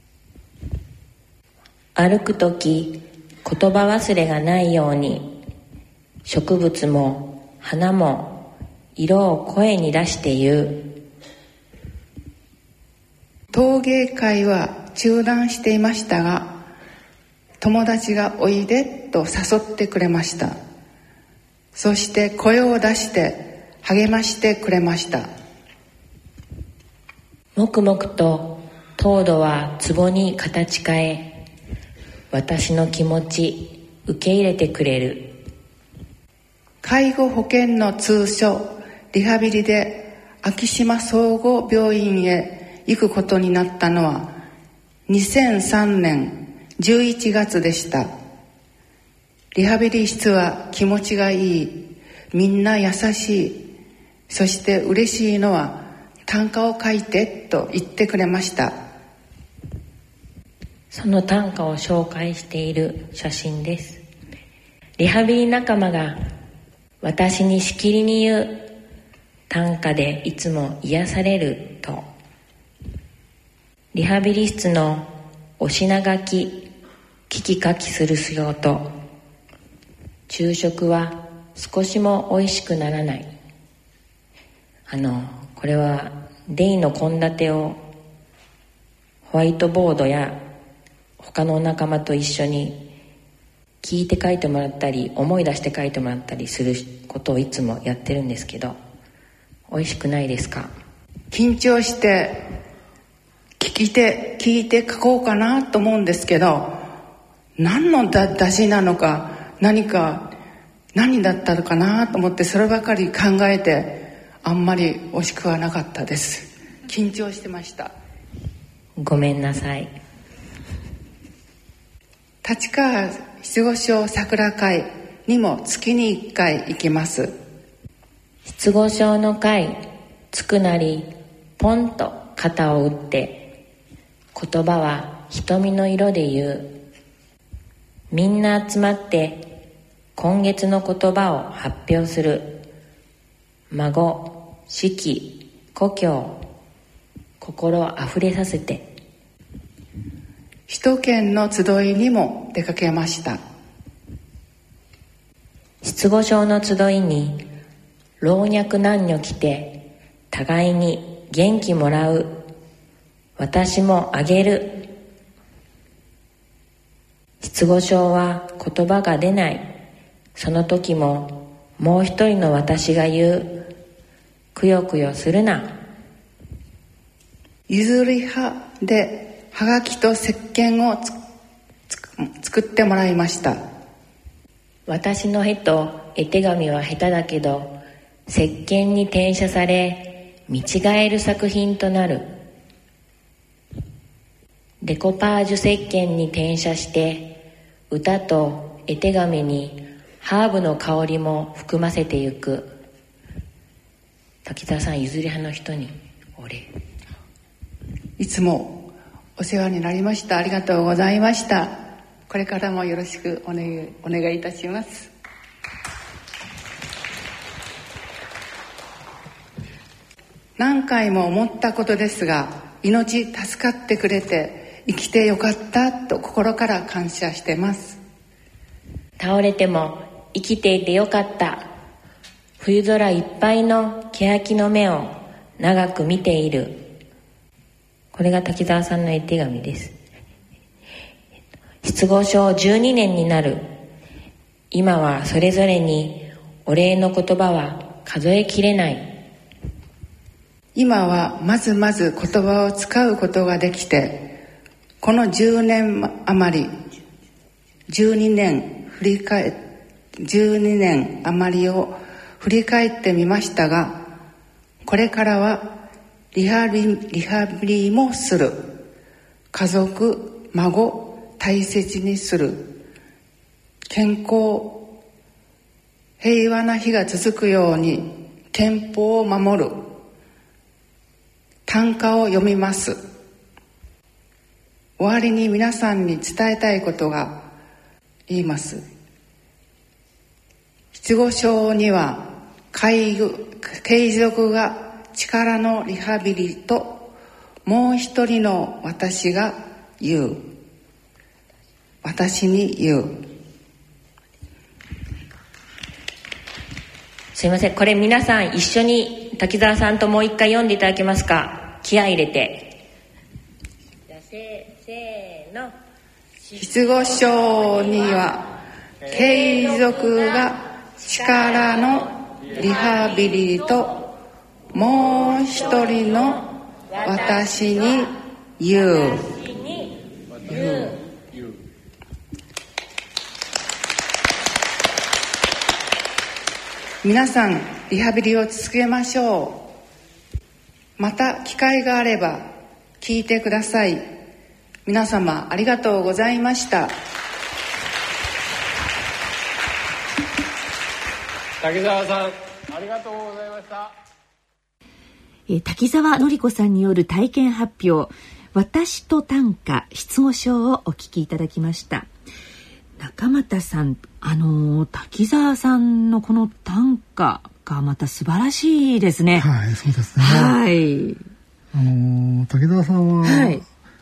歩く時言葉忘れがないように植物も花も色を声に出して言う。陶芸会は中断していましたが友達がおいでと誘ってくれました。そして声を出して励ましてくれました。黙々と糖度は壺に形変え私の気持ち受け入れてくれる。介護保険の通所リハビリで昭島総合病院へ行くことになったのは2003年11月でした。リハビリ室は気持ちがいいみんな優しいそして嬉しいのは短歌を書いてと言ってくれました。その短歌を紹介している写真です。リハビリ仲間が私にしきりに言う短歌でいつも癒されると。リハビリ室のお品書き聞き書きする仕事。昼食は少しも美味しくならない。あのこれはデイの献立をホワイトボードや他のお仲間と一緒に聞いて書いてもらったり思い出して書いてもらったりすることをいつもやってるんですけど。美味しくないですか？緊張して聞いて聞いて書こうかなと思うんですけど何のだ出しなのか何か何だったのかなと思ってそればかり考えてあんまり惜しくはなかったです。緊張してました。ごめんなさい。立川失語症桜会にも月に1回行きます失語症の会つくなりポンと肩を打って言葉は瞳の色で言う。みんな集まって今月の言葉を発表する。孫四季故郷心あふれさせて。首都圏の集いにも出かけました。失語症の集いに老若男女来て互いに元気もらう。私もあげる。失語症は言葉が出ない。その時ももう一人の私が言う。くよくよするな。譲り派ではがきと石鹸を作ってもらいました。私の絵と絵手紙は下手だけど石鹸に転写され見違える作品となる。デコパージュ石鹸に転写して歌と絵手紙にハーブの香りも含ませてゆく。滝沢さん譲り派の人にお礼いつもお世話になりました。ありがとうございました。これからもよろしくお,、ね、お願いいたします。何回も思ったことですが命助かってくれて生きてよかったと心から感謝してます。倒れても生きていてよかった。冬空いっぱいの欅の目を長く見ている。これが滝沢さんの絵手紙です。失語症12年になる。今はそれぞれにお礼の言葉は数えきれない。今はまずまず言葉を使うことができてこの10年余り12年振り返12年余りを振り返ってみましたがこれからはリハビリハビリもする。家族孫大切にする。健康平和な日が続くように憲法を守る。短歌を読みます。終わりに皆さんに伝えたいことが言います。失語症には介護継続が力のリハビリともう一人の私が言う。私に言う。すいません。これ皆さん一緒に滝沢さんともう一回読んでいただけますか？気合い入れて。じゃせせーの。失語症には継続が力のリハビリともう一人の私に言う。言う。皆さんリハビリを続けましょうまた機会があれば聞いてください。皆様ありがとうございました。滝沢さんありがとうございました。え滝沢典子さんによる体験発表私と短歌失語症をお聞きいただきました。中俣さんあの滝沢さんのこの短歌がまた素晴らしいですね。はいそうですね。はい。あの滝沢さんは、はい、